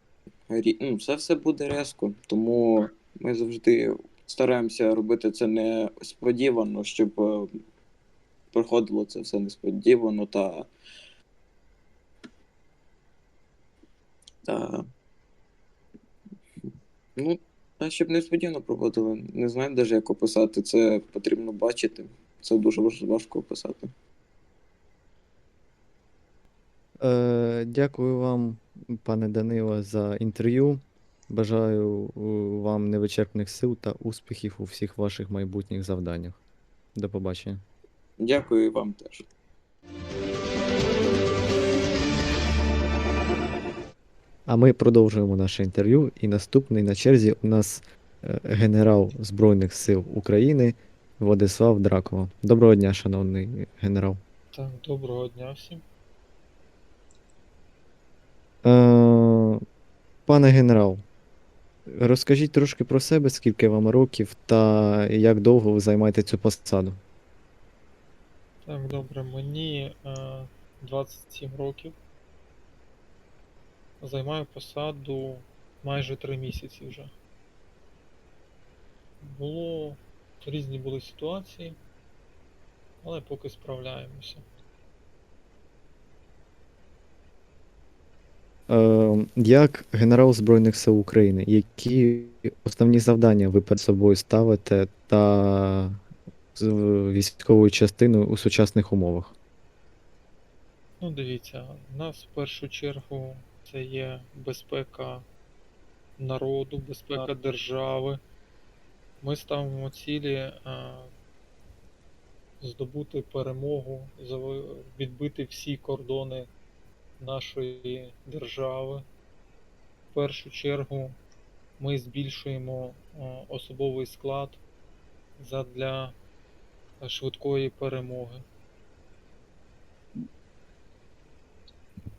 ну, все все буде резко. Тому ми завжди стараємося робити це несподівано, щоб е, проходило це все несподівано та. та ну, та щоб несподівано проходило. Не знаю навіть, як описати. Це потрібно бачити. Це дуже важко описати. Е, дякую вам, пане Данило, за інтерв'ю. Бажаю е, вам невичерпних сил та успіхів у всіх ваших майбутніх завданнях. До побачення. Дякую і вам теж. А ми продовжуємо наше інтерв'ю. І наступний на черзі у нас е, генерал Збройних сил України Владислав Дракова. Доброго дня, шановний генерал. Так, доброго дня всім. Е, пане генерал, розкажіть трошки про себе, скільки вам років та як довго ви займаєте цю посаду. Так, добре, мені е, 27 років. Займаю посаду майже 3 місяці вже. Було різні були ситуації, але поки справляємося. Як генерал Збройних сил України, які основні завдання ви перед собою ставите та військовою частиною у сучасних умовах? Ну, дивіться, у нас в першу чергу це є безпека народу, безпека держави. Ми ставимо цілі е, здобути перемогу, відбити всі кордони нашої держави. В першу чергу ми збільшуємо е, особовий склад задля швидкої перемоги.